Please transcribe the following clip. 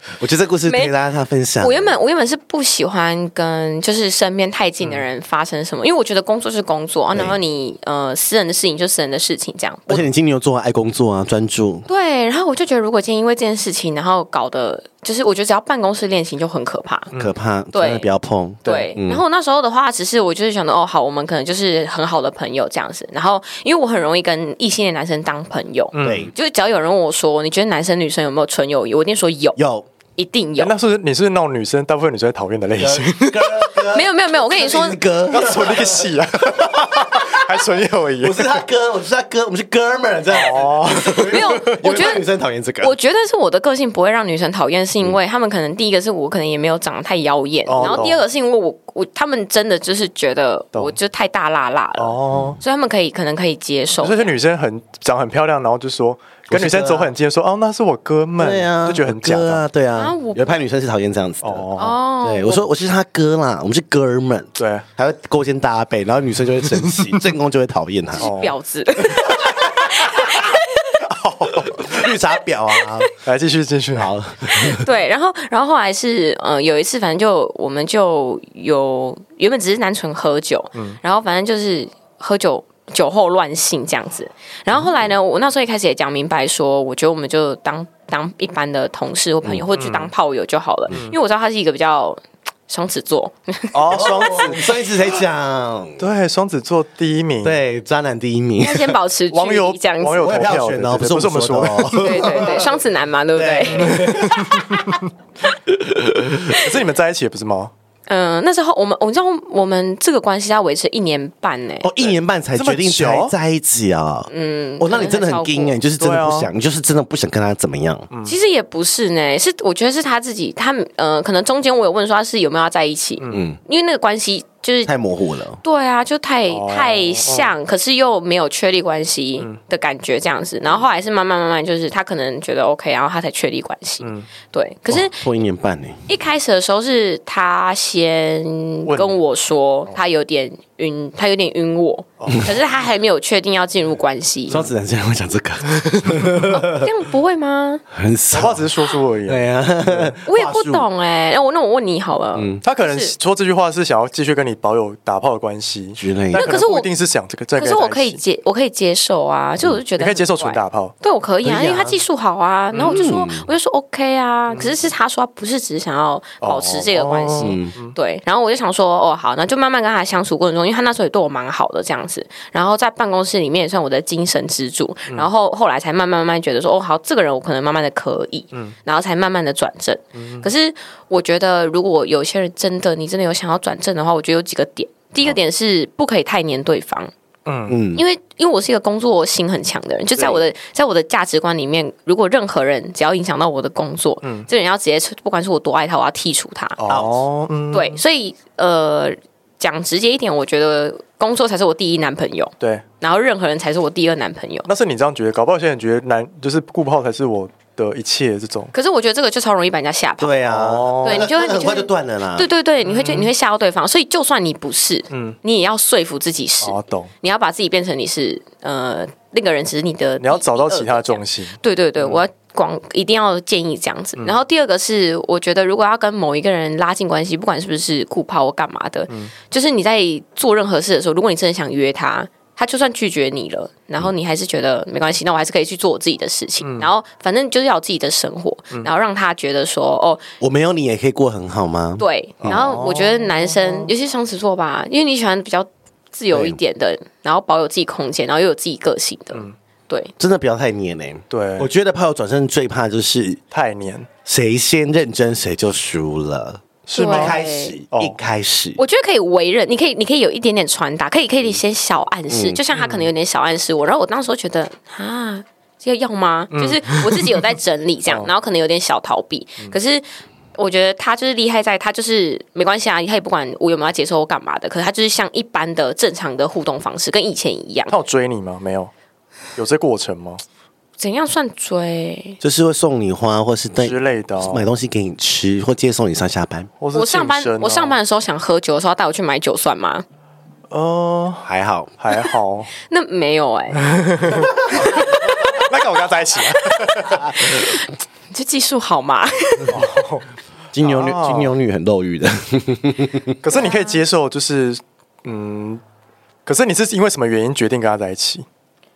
我觉得这故事可以没大家分享。我原本我原本是不喜欢跟就是身边太近的人发生什么，因为我觉得工作是工作，啊然后你呃私人的事情就私人的事情这样。而且你金牛座啊爱工作啊，专注，对，然后我就觉得，如果今天因为这件事情，然后搞得就是，我觉得只要办公室恋情就很可怕。可怕，对真的不要碰。对，嗯然后那时候的话，只是我就是想着，哦，好，我们可能就是很好的朋友这样子。然后，因为我很容易跟异性恋男生当朋友，对，就是只要有人问我说，你觉得男生女生有没有纯友谊，我一定说 有，有一定有。欸那是不是你是不是那种女生，大部分女生会讨厌的类型，没有没有 没有，我跟你说，哥，纯那个戏 啊，还纯友谊 我。是他哥，我是他哥，我们是哥们儿这 样。哦，没有，我觉有没有女得。生讨厌这 个，我觉得是我的个性不会让女生讨厌，是因为他们可能第一个是我可能也没有长得太妖艳，哦然后第二个是因为我我他们真的就是觉得懂我就太大辣辣了，哦，所以他们可以可能可以接受所。以女生很长很漂亮，然后就说跟女生走很近，说哦那是我哥们，对啊，就觉得很假我哥啊，的。对啊啊我，有一派女生是讨厌这样子的。哦，哦，对，我说我是他哥啦，我们是哥们儿，对，还会勾肩搭背，然后女生就会生 气，正宫就会讨厌他，是哦婊子，绿茶婊啊，来继续继续，好， 对。然后然后后来是呃有一次，反正就我们就有原本只是单纯喝酒，嗯然后反正就是喝酒。酒后乱性这样子，然后后来呢，我那时候一开始也讲明白说，我觉得我们就当当一般的同事或朋嗯友，或者去当炮友就好了，因为我知道他是一个比较双子座， 哦，双哦上一次才讲，对双子座第一名，对，渣男第一名，他先保持距网友离这样子。网友投我也票票的选哦，对不对是不是我我们们说的说 的哦。哦。对对对，双子男嘛，对不对？可是你们在一起也不是吗？嗯、那时候我们，我知道我们这个关系要维持一年半呢、哦，一年半才决定这么久才在一起啊！嗯，哦，那你真的很硬哎、你可能会超过啊嗯就是真的不对想，你就是真的不想跟他怎么样。其实也不是呢，是我觉得是他自己，他呃，可能中间我有问说他是有没有要在一起，嗯，因为那个关系就是太模糊了。对啊，就太、太像，可是又没有确立关系的感觉这样子。然后后来是慢慢慢慢，就是他可能觉得 OK，然后他才确立关系。对，可是拖一年半欸呢、一开始的时候是他先跟我说他有点晕，他有点晕我，可是他还没有确定要进入关系， 双子男竟然会讲这 个，这样不会吗？很我话少。只是说说而已。啊对 啊，我也不懂哎、那我那我问你好了，他可能是说这句话是想要继续跟你保有打炮的关系之类的但可是能不我一定是想这个，这个可是我可以在一起接，我可以接受啊，就我就觉得你可以接受很怪纯打炮，对我可以啊，可以啊因为他技术好啊，嗯然后我就说，我就说 OK 啊，可是是他说他不是只是想要保持这个关系，哦对，然后我就想说，哦好，那就慢慢跟他相处过程中，因为他那时候也对我蛮好的这样子，然后在办公室里面也算我的精神支柱，嗯然后后来才慢慢慢慢觉得说，哦好，这个人我可能慢慢的可以，嗯然后才慢慢的转正，可是我觉得如果有些人真的你真的有想要转正的话，我觉得有几个点。第一个点是不可以太黏对方，嗯，因为因为我是一个工作心很强的人，就在我的在我的价值观里面，如果任何人只要影响到我的工作，这个人要直接不管是我多爱他，我要剔除他。嗯哦，嗯，对，所以呃，讲直接一点，我觉得工作才是我第一男朋友，对。然后任何人才是我第二男朋友。那是你这样觉得，搞不好现在觉得男就是顾炮才是我的一切这种。可是我觉得这个就超容易把人家吓跑。对啊，哦对那你就会那很你就会快就断了啦。啊对对对，你会嗯觉得你会吓到对方，所以就算你不是，你也要说服自己是，哦，懂。你要把自己变成你是呃那个人只是你的，你要找到其他的重。重 心，对对对，我要广一定要建议这样子。然后第二个是，我觉得如果要跟某一个人拉近关系，不管是不是酷泡或干嘛的，就是你在做任何事的时候，如果你真的想约他。他就算拒绝你了，然后你还是觉得没关系，那我还是可以去做我自己的事情。然后反正就是要有自己的生活，然后让他觉得说，哦，我没有你也可以过很好吗？对。然后我觉得男生，尤其双子座吧，因为你喜欢比较自由一点的，然后保有自己空间，然后又有自己个性的，对。真的不要太黏嘞、对我觉得炮友转身最怕就是太黏谁先认真谁就输了。是对一吗？开始，哦一开始，我觉得可以为人，你可以，你可以有一点点传达，可以，可以先小暗示，就像他可能有点小暗示我，然后我当时候觉得啊，这个要吗？就是我自己有在整理这样，然后可能有点小逃避，可是。我觉得他就是厉害在，他就是没关系啊，他也不管我有没有要接受或干嘛的，可是他就是像一般的正常的互动方式，跟以前一样。他有追你吗？没有，有这过程吗？怎样算追？就是会送你花，或是带之类的哦，买东西给你吃，或接送你上下班，或是我上班庆生哦，我上班的时候想喝酒的时候，他带我去买酒算 吗？呃还好。还好，那没有哎、 那跟我跟他在一起啊，你这技术好嘛？金牛女，哦金牛女很肉欲的，可是你可以接受，就是嗯，可是你是因为什么原因决定跟他在一起？